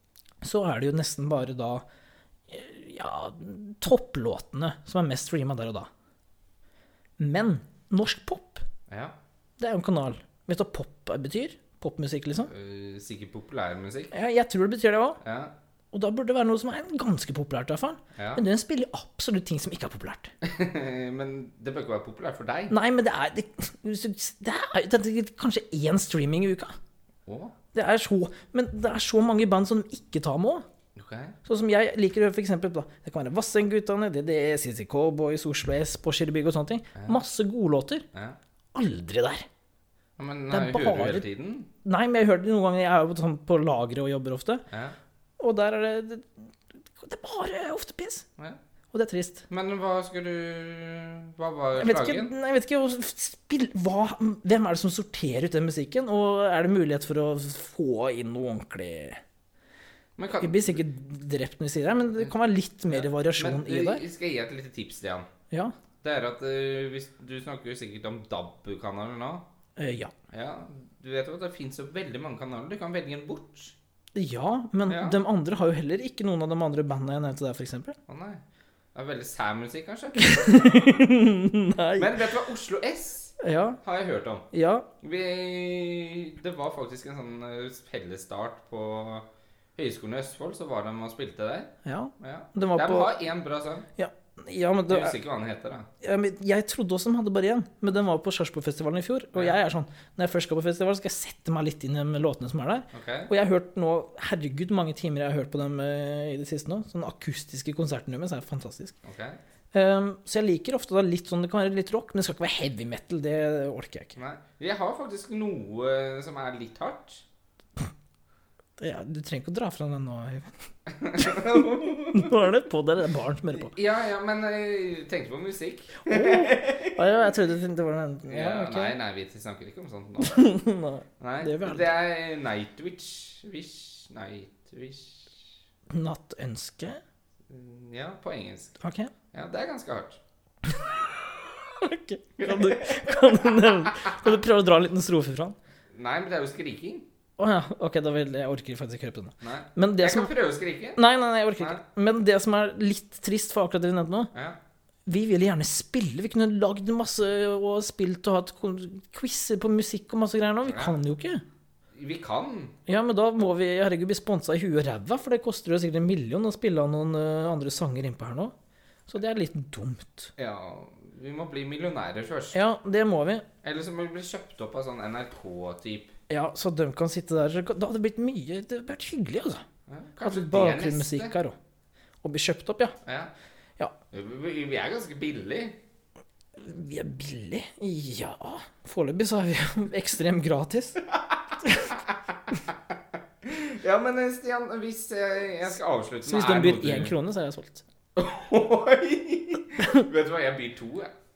så er det jo nesten bare da eh, ja, topplåtene som er mest streama der og da. Men norsk pop, ja. det er jo en kanal. Vet du hva pop betyr? Popmusikk, liksom? Øh, sikkert populærmusikk. Ja, jeg tror det betyr det òg. Ja. Og da burde det være noe som er ganske populært, i hvert fall. ja. Men den spiller jo absolutt ting som ikke er populært. men det bør ikke være populært for deg. Nei, men det er, det, det er, det er kanskje én streaming i uka. Å, Det er så, men det er så mange band som de ikke tar med òg. ok. Sånn som jeg liker å høre, for eksempel, da. Det kan være Vassendgutane, DDE, CC Cowboys, Oslo S, Porsgrunn og sånne ting. Masse godlåter. Ja. Aldri der. Ja, Men Det er jeg hører du bare- hele tiden? Nei, men jeg har hørt det noen ganger. Jeg er jo sånn på lageret og jobber ofte. Ja. Og der er det Det, det er bare ofte piss. ja. Og det er trist. Men hva skulle du Hva var Jeg vet ikke, slagen? nei, jeg vet ikke å spill, hva, Hvem er det som sorterer ut den musikken? Og er det mulighet for å få inn noe ordentlig Men Vi kan, blir sikkert drept når vi sier det, men det kan være litt mer variasjon men, i det. øh, skal jeg gi et lite tips, Stian? Ja. Det er at øh, hvis, Du snakker jo sikkert om DAB-kanaler nå. Eh, ja. Ja, Du vet jo at det fins så veldig mange kanaler. Du kan velge en bort. ja, men Ja. de andre har jo heller ikke noen av de andre bandene jeg nevnte der, f.eks. Å nei. Det er veldig sær musikk, kanskje. Nei. Men vet du hva? Oslo S Ja, har jeg hørt om. ja. Vi, det var faktisk en sånn eh, fellesstart på Høgskolen i Østfold, så var de og spilte der. Ja, Ja. den De var på har én bra sang. ja, men det, Jeg husker ikke hva den heter, da. ja, men Jeg trodde også de hadde bare én, men den var på Sarpsborgfestivalen i fjor. Og Ja. jeg er sånn Når jeg først skal på festival, skal jeg sette meg litt inn i de låtene som er der. Ok? Og jeg har hørt nå Herregud, mange timer jeg har hørt på dem eh, i det siste nå. Sånn akustiske konsertene deres er fantastisk. ok. Ehm, så jeg liker ofte da litt sånn Det kan være litt rock, men det skal ikke være heavy metal. Det orker jeg ikke. Nei. Jeg har faktisk noe som er litt hardt. Det er- du trenger ikke å dra fra den nå. Øyvind. nå er det på der. Det er barn som hører på. Ja, ja, men jeg tenkte på musikk. Å, ja, jeg trodde det var den Ja, ja, Nei, ok. nei, vi snakker ikke om sånt nå. Nei. Nei, Det er vel- det er Nightwitch. Wish, Nightwish Nattønske? Ja, på engelsk. Ok. Ja, det er ganske hardt. Ok. Kan, du, kan, du nevne, kan du prøve å dra en liten strofe fra den? Nei, men det er jo skriking. Å ja, ok, da vil jeg orker faktisk ikke høre på den. Nei. Men det Jeg som kan prøve å skrike. Nei, nei, nei, jeg orker ikke. Men det som er litt trist for akkurat det vi nevnte nå, Ja. vi ville gjerne spille. Vi kunne lagd masse og spilt og hatt kon- quizer på musikk og masse greier nå. Vi Ja. kan jo ikke. Vi kan. Ja, men da må vi herregud bli sponsa i huet og ræva, for det koster jo sikkert en million å spille av noen eh, andre sanger innpå her nå. Så det er litt dumt. Ja, vi må bli millionærer først. Ja, det må vi. Eller så må vi bli kjøpt opp av sånn NRK-type. Ja, så de kan sitte der. Da hadde det blitt mye Det hadde vært hyggelig, altså. Ja, At kanskje det er bakgrunnsmusikk neste. her òg. Og bli kjøpt opp, ja. Ja. Ja. Vi vi er ganske billige. Vi er billig. Ja. Foreløpig så er vi jo ekstremt gratis. Ja, men eh, Stian, hvis eh, jeg skal avslutte Så hvis med den er byr noe du- én krone, så er jeg solgt. Oi! Vet du hva, jeg byr to, jeg.